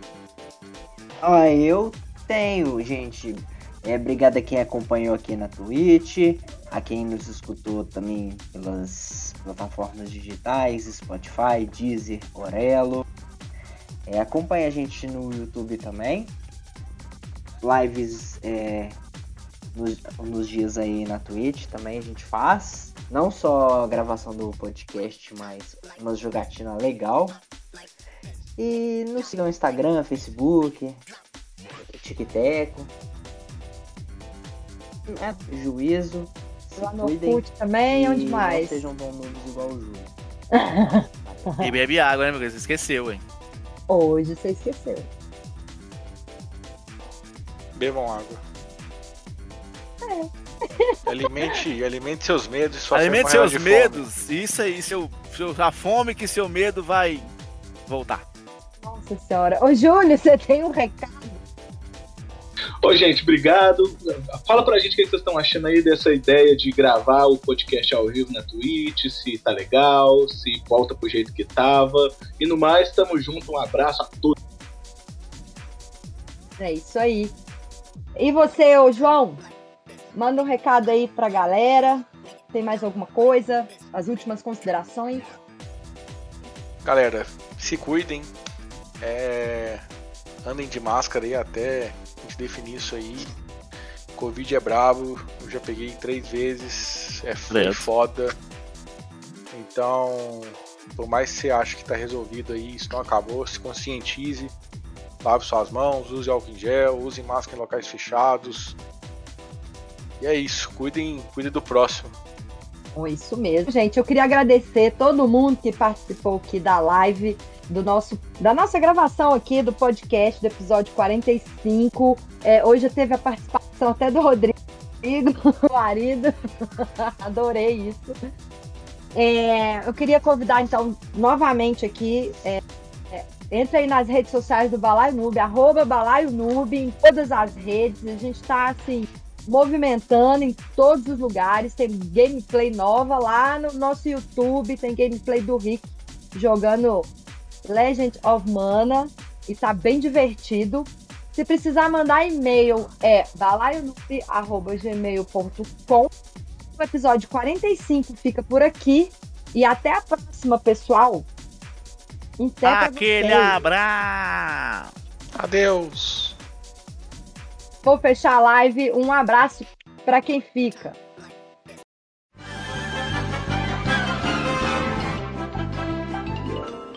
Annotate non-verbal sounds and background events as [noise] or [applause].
Ah, eu tenho, gente. É, obrigado a quem acompanhou aqui na Twitch, a quem nos escutou também pelas plataformas digitais, Spotify, Deezer, Orelo. É, acompanhe a gente no YouTube também. Lives é, nos, nos dias aí na Twitch também a gente faz. Não só gravação do podcast, mas uma jogatina legal. E nos sigam no Instagram, Facebook, TikTok. É, juízo. Se Lá no. Orkut também, e onde mais? Não sejam noobs igual o Júlio. E bebe água, né, meu querido? Você esqueceu, hein? Hoje você esqueceu. Bebam água. É. Alimente, alimente seus medos e sua Alimente seus de fome. medos. Isso aí, seu, seu, a fome que seu medo vai voltar. Nossa senhora. Ô, Júlio, você tem um recado? Ô, gente, obrigado. Fala pra gente o que vocês estão achando aí dessa ideia de gravar o podcast ao vivo na Twitch, se tá legal, se volta pro jeito que tava. E no mais, tamo junto. Um abraço a todos. É isso aí. E você, ô João? Manda um recado aí pra galera. Tem mais alguma coisa? As últimas considerações? Galera, se cuidem. É... Andem de máscara aí até definir isso aí. Covid é brabo, eu já peguei três vezes, é foda. Então, por mais que você ache que tá resolvido aí, isso não acabou, se conscientize, lave suas mãos, use álcool em gel, use máscara em locais fechados. E é isso, cuidem, cuidem do próximo. Bom, Isso mesmo, gente. Eu queria agradecer todo mundo que participou aqui da live, do nosso, da nossa gravação aqui do podcast, do episódio 45. É, hoje teve a participação até do Rodrigo, o marido. [laughs] Adorei isso. É, eu queria convidar, então, novamente aqui. É, é, entra aí nas redes sociais do Balaio Noob, arroba Balaio Noob, em todas as redes. A gente tá assim movimentando em todos os lugares. Tem gameplay nova lá no nosso YouTube, tem gameplay do Rick jogando Legend of Mana e tá bem divertido. Se precisar mandar e-mail é balaionoob.gmail.com. O episódio 45 fica por aqui e até a próxima, pessoal. Até pra Aquele abraço! Adeus! Vou fechar a live. Um abraço para quem fica.